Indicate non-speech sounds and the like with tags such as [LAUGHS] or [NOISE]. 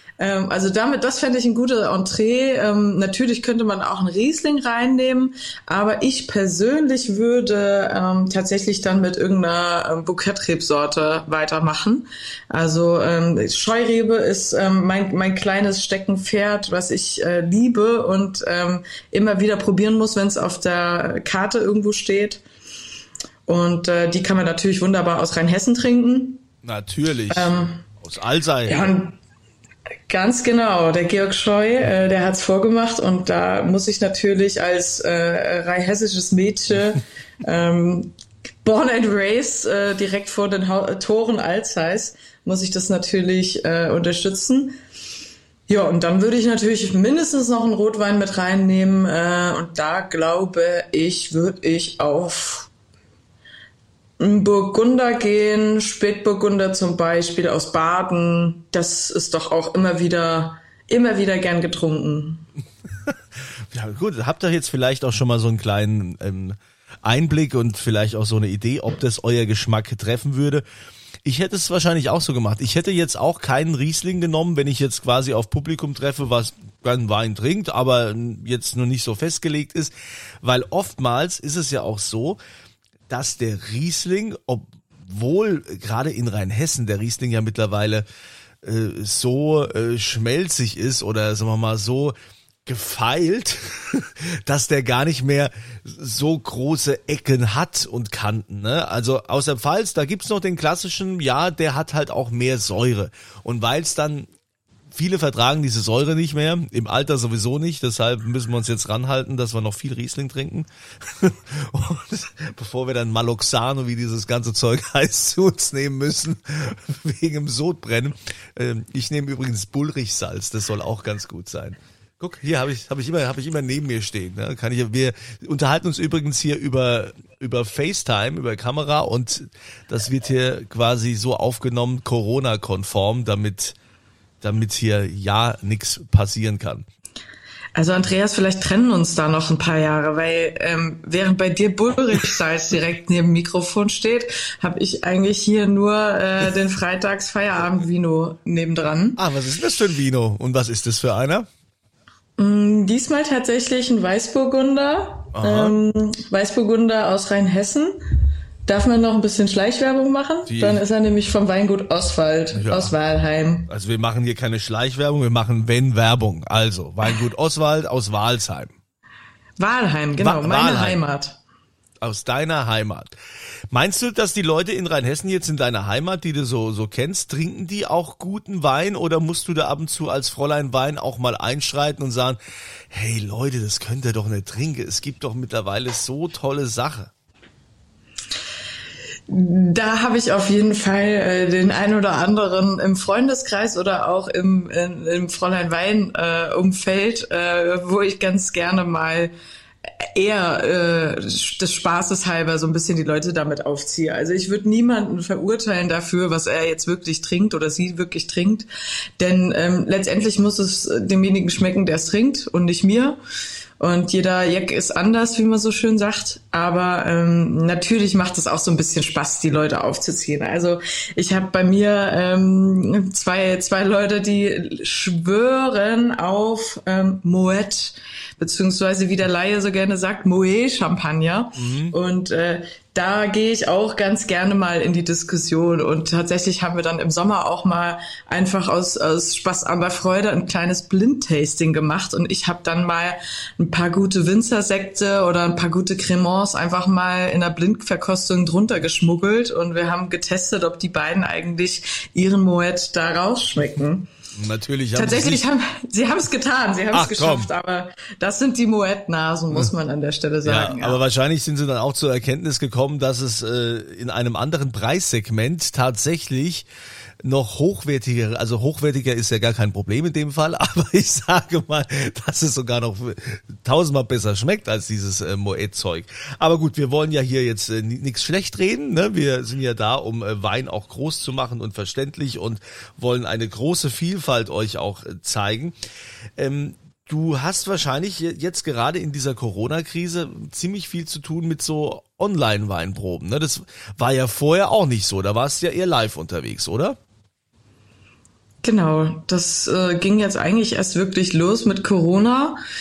Ähm, also damit, das fände ich ein guter Entree. Ähm, natürlich könnte man auch einen Riesling reinnehmen, aber ich persönlich würde ähm, tatsächlich dann mit irgendeiner ähm, Bouquetrebsorte weitermachen. Also ähm, Scheurebe ist ähm, mein, mein kleines Steckenpferd, was ich äh, liebe und ähm, immer wieder probieren muss, wenn es auf der Karte irgendwo steht. Und äh, die kann man natürlich wunderbar aus Rheinhessen trinken. Natürlich. Aus Alzey. Ja, Ganz genau, der Georg Scheu, äh, der hat's vorgemacht und da muss ich natürlich als äh, rheinhessisches Mädchen [LAUGHS] ähm, born and raised äh, direkt vor den ha Toren Alzeis, muss ich das natürlich äh, unterstützen. Ja, und dann würde ich natürlich mindestens noch einen Rotwein mit reinnehmen äh, und da glaube ich, würde ich auf Burgunder gehen, Spätburgunder zum Beispiel aus Baden, das ist doch auch immer wieder, immer wieder gern getrunken. [LAUGHS] ja gut, habt ihr jetzt vielleicht auch schon mal so einen kleinen ähm, Einblick und vielleicht auch so eine Idee, ob das euer Geschmack treffen würde. Ich hätte es wahrscheinlich auch so gemacht. Ich hätte jetzt auch keinen Riesling genommen, wenn ich jetzt quasi auf Publikum treffe, was gern Wein trinkt, aber jetzt nur nicht so festgelegt ist, weil oftmals ist es ja auch so, dass der Riesling, obwohl gerade in Rheinhessen der Riesling ja mittlerweile äh, so äh, schmelzig ist oder sagen wir mal so gefeilt, [LAUGHS] dass der gar nicht mehr so große Ecken hat und Kanten. Ne? Also aus der Pfalz, da gibt's noch den klassischen, ja, der hat halt auch mehr Säure. Und weil es dann Viele vertragen diese Säure nicht mehr, im Alter sowieso nicht, deshalb müssen wir uns jetzt ranhalten, dass wir noch viel Riesling trinken. [LAUGHS] Und bevor wir dann Maloxano, wie dieses ganze Zeug [LAUGHS] heißt, zu uns nehmen müssen, [LAUGHS] wegen dem Sodbrennen. Ähm, ich nehme übrigens Bullrichsalz, das soll auch ganz gut sein. Guck, hier habe ich, hab ich immer, habe ich immer neben mir stehen. Ne? Kann ich, wir unterhalten uns übrigens hier über über FaceTime, über Kamera und das wird hier quasi so aufgenommen, Corona-konform, damit damit hier ja nichts passieren kann. Also Andreas, vielleicht trennen uns da noch ein paar Jahre, weil ähm, während bei dir Bullrich-Salz [LAUGHS] direkt neben dem Mikrofon steht, habe ich eigentlich hier nur äh, den Freitags-Feierabend-Vino nebendran. Ah, was ist das für ein Vino und was ist das für einer? Mm, diesmal tatsächlich ein Weißburgunder, ähm, Weißburgunder aus Rheinhessen. Darf man noch ein bisschen Schleichwerbung machen? Die, Dann ist er nämlich vom Weingut Oswald ja. aus Walheim. Also wir machen hier keine Schleichwerbung, wir machen wenn Werbung. Also Weingut Oswald aus Walsheim. Walheim, genau, Wa- meine Walheim. Heimat. Aus deiner Heimat. Meinst du, dass die Leute in Rheinhessen jetzt in deiner Heimat, die du so, so kennst, trinken die auch guten Wein oder musst du da ab und zu als Fräulein Wein auch mal einschreiten und sagen, hey Leute, das könnt ihr doch nicht trinken. Es gibt doch mittlerweile so tolle Sachen. Da habe ich auf jeden Fall äh, den ein oder anderen im Freundeskreis oder auch im, in, im Fräulein Wein äh, äh, wo ich ganz gerne mal eher äh, des Spaßes halber so ein bisschen die Leute damit aufziehe. Also ich würde niemanden verurteilen dafür, was er jetzt wirklich trinkt oder sie wirklich trinkt, denn ähm, letztendlich muss es demjenigen schmecken, der es trinkt und nicht mir. Und jeder Jack ist anders, wie man so schön sagt. Aber ähm, natürlich macht es auch so ein bisschen Spaß, die Leute aufzuziehen. Also ich habe bei mir ähm, zwei, zwei Leute, die schwören auf ähm, Moet, beziehungsweise wie der Laie so gerne sagt, Moet Champagner. Und äh, da gehe ich auch ganz gerne mal in die Diskussion. Und tatsächlich haben wir dann im Sommer auch mal einfach aus, aus Spaß an der Freude ein kleines Blindtasting gemacht. Und ich habe dann mal ein paar gute Winzersekte oder ein paar gute Cremants einfach mal in der Blindverkostung drunter geschmuggelt. Und wir haben getestet, ob die beiden eigentlich ihren Moet da rausschmecken. Natürlich haben Tatsächlich sie haben sie haben es getan, sie haben es geschafft, komm. aber das sind die Moet-Nasen, muss man an der Stelle sagen. Ja, aber wahrscheinlich sind sie dann auch zur Erkenntnis gekommen, dass es äh, in einem anderen Preissegment tatsächlich noch hochwertiger, also hochwertiger ist ja gar kein Problem in dem Fall, [LAUGHS] aber ich sage mal, dass es sogar noch tausendmal besser schmeckt als dieses äh, Moet-Zeug. Aber gut, wir wollen ja hier jetzt äh, nichts schlecht reden, ne? wir sind ja da, um äh, Wein auch groß zu machen und verständlich und wollen eine große Vielfalt euch auch äh, zeigen. Ähm, Du hast wahrscheinlich jetzt gerade in dieser Corona-Krise ziemlich viel zu tun mit so Online-Weinproben. Ne? Das war ja vorher auch nicht so. Da warst du ja eher live unterwegs, oder? Genau, das äh, ging jetzt eigentlich erst wirklich los mit Corona.